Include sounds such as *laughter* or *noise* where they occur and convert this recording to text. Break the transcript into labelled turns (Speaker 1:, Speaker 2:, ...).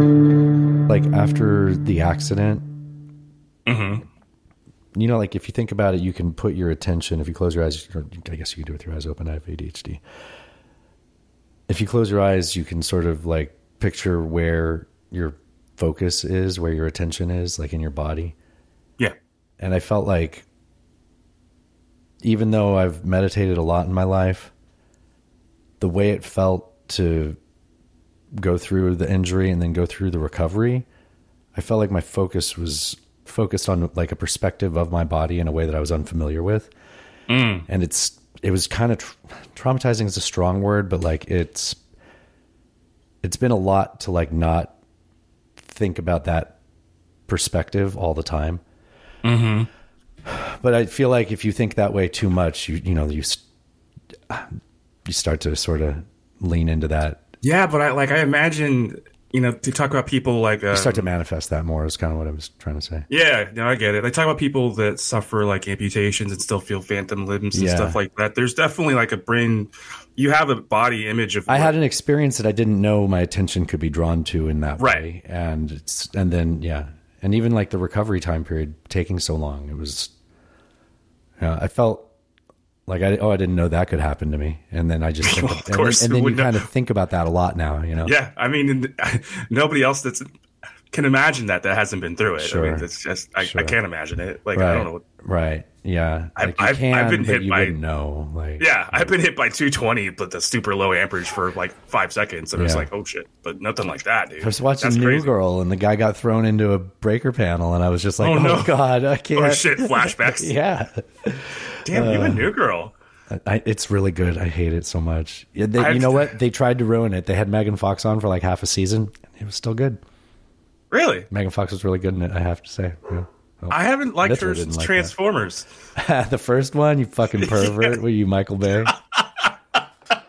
Speaker 1: Like after the accident, you know, like if you think about it, you can put your attention, if you close your eyes, or I guess you can do it with your eyes open. I have ADHD. If you close your eyes, you can sort of like picture where your focus is, where your attention is, like in your body.
Speaker 2: Yeah.
Speaker 1: and I felt like even though I've meditated a lot in my life, the way it felt to go through the injury and then go through the recovery, I felt like my focus was focused on like a perspective of my body in a way that I was unfamiliar with. And it's it was kind of tr traumatizing is a strong word, but like it's it's been a lot to like not think about that perspective all the time but I feel like if you think that way too much, you you know you s- you start to sort of lean into that.
Speaker 2: Yeah, but I like I imagine you know to talk about people like uh,
Speaker 1: You start to manifest that more. Is kind of what I was trying to say.
Speaker 2: yeah, no, I get it. They talk about people that suffer like amputations and still feel phantom limbs and
Speaker 1: Yeah.
Speaker 2: stuff like that. There's definitely like a brain. You have a body image of.
Speaker 1: I
Speaker 2: what-
Speaker 1: had an experience that I didn't know my attention could be drawn to in that
Speaker 2: Right.
Speaker 1: way, and it's and then yeah, and even like the recovery time period taking so long, it was. Yeah, I felt like I oh I didn't know that could happen to me, and then I
Speaker 2: *laughs*
Speaker 1: just think
Speaker 2: Well, of
Speaker 1: and
Speaker 2: course,
Speaker 1: then,
Speaker 2: who
Speaker 1: and then you
Speaker 2: would know?
Speaker 1: kind of think about that a lot now, you know.
Speaker 2: Yeah, I mean, *laughs* and- nobody else that's can imagine that that hasn't been through it. I
Speaker 1: Sure.
Speaker 2: mean, it's just I,
Speaker 1: Sure.
Speaker 2: I can't imagine it. Like
Speaker 1: right,
Speaker 2: I don't know.
Speaker 1: right, yeah.
Speaker 2: I-
Speaker 1: you
Speaker 2: I've- I've been
Speaker 1: but
Speaker 2: hit
Speaker 1: you
Speaker 2: by-
Speaker 1: wouldn't know, like
Speaker 2: Yeah, I've been hit by 220, but the super low amperage for like five seconds. I'm just
Speaker 1: Yeah.
Speaker 2: like, oh shit, but nothing like that, dude.
Speaker 1: I was watching
Speaker 2: That's
Speaker 1: New
Speaker 2: crazy.
Speaker 1: Girl, and the guy got thrown into a breaker panel, and I was just like, "Oh,
Speaker 2: Oh, no.
Speaker 1: god, I can't!" *laughs*
Speaker 2: Oh shit, flashbacks.
Speaker 1: Yeah,
Speaker 2: Damn, you a new girl.
Speaker 1: I, it's really good. I hate it so much. Yeah, they- you
Speaker 2: I've-
Speaker 1: know what? They tried to ruin it. They had Megan Fox on for like half a season, and it was still good.
Speaker 2: Really?
Speaker 1: Megan Fox was really good in it. I have to say, Yeah. *laughs*
Speaker 2: I haven't liked
Speaker 1: Mithra
Speaker 2: her
Speaker 1: didn't
Speaker 2: since
Speaker 1: like that.
Speaker 2: Transformers.
Speaker 1: the first one,
Speaker 2: *laughs*
Speaker 1: you fucking pervert, were you Michael Bay?
Speaker 2: I